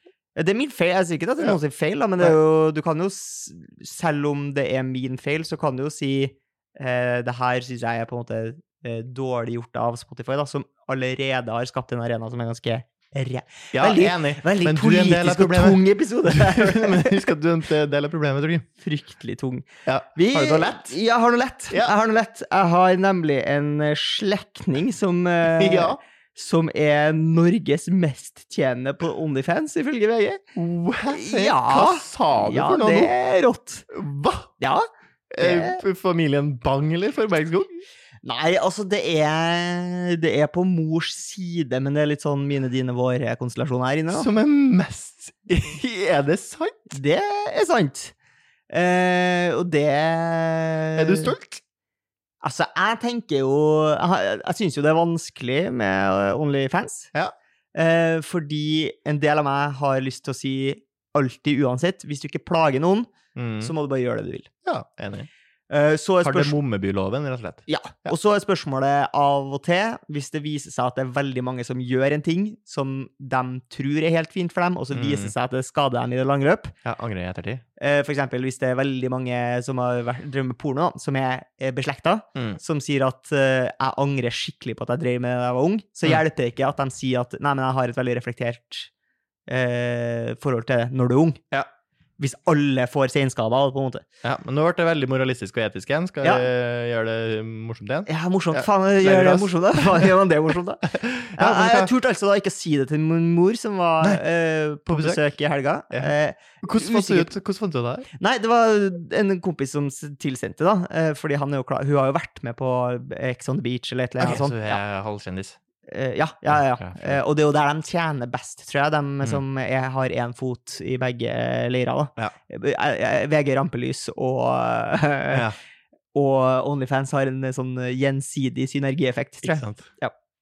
Det er min feil. Jeg sier ikke at det er Ja. noen sin feil, da, men det er jo, du kan jo, s- selv om det er min feil, så kan du jo si eh, det her syns jeg er på en måte eh, dårlig gjort av Spotify, da, som allerede har skapt en arena som er ganske re Ja, Veldig- enig. Veldig Men du er en del av politisk og problemet. tung episode. Men husk at du er en del av problemet, Torgrim. Fryktelig tung. Ja. Vi- Har du noe lett? Ja, har du noe lett? Ja. Jeg har noe lett. Jeg har nemlig en eh, slektning som eh, Ja. som er Norges mesttjenende på Onlyfans, ifølge VG. Ja. Hva sa du Ja, for noe det nå? er rått. Hva? Ja. Eh, f- Familien Bang eller Forbergskog? Nei, altså, det er, det er på mors side, men det er litt sånn mine, dine, våre-konstellasjon her inne. Da. Som er mest Er det sant? Det er sant. Eh, og det Er du stolt? Altså, jeg tenker jo Jeg, har- jeg syns jo det er vanskelig med eh, Onlyfans. Ja. Eh, fordi en del av meg har lyst til å si alltid uansett, hvis du ikke plager noen, Mm. så må du bare gjøre det du vil. Ja, enig. Eh, så er Har det spørs- Mommebyloven, rett og slett? Ja. Ja. Og så er spørsmålet av og til, hvis det viser seg at det er veldig mange som gjør en ting som de tror er helt fint for dem, og så Mm. viser det seg at det skader dem i det lange løp. Ja, Angrer jeg i ettertid? Eh, For eksempel hvis det er veldig mange som har vært- drevet med porno, da, som er er beslekta, Mm. som sier at eh, 'jeg angrer skikkelig på at jeg drev med det da jeg var ung', så Mm. hjelper det ikke at de sier at 'nei, men jeg har et veldig reflektert eh, forhold til det når du er ung'. Ja. Hvis alle får senskader, på en måte. Ja, men nå ble det veldig moralistisk og etisk igjen. Skal Ja. jeg gjøre det morsomt igjen? Ja, morsomt. Ja. Faen, Nei, altså- gjør det ass. morsomt, da? Faen, gjør man det morsomt, da? Ja, men jeg, jeg hva- turte altså da ikke å si det til min mor, som var Nei, eh, på, på besøk. besøk. i helga. Ja. Eh, Hvordan fant du ut- hvordan fant du det her? nei, det var en kompis som s- tilsendte, da. eh, fordi han er jo klar, hun har jo vært med på Ex on the Beach eller et eller annet Ok, så sånt. jeg Ja. er sånn- halvkjendis. Eh, ja, ja, ja. Ja, Mm. ja. fint. Eh, og det er jo der de tjener best, tror jeg, de som er, har én fot i begge leirer. da. Eh, eh, VG Rampelys og, eh, Ja, og Onlyfans har en eh, sånn gjensidig synergieffekt, tror ikke jeg. sant.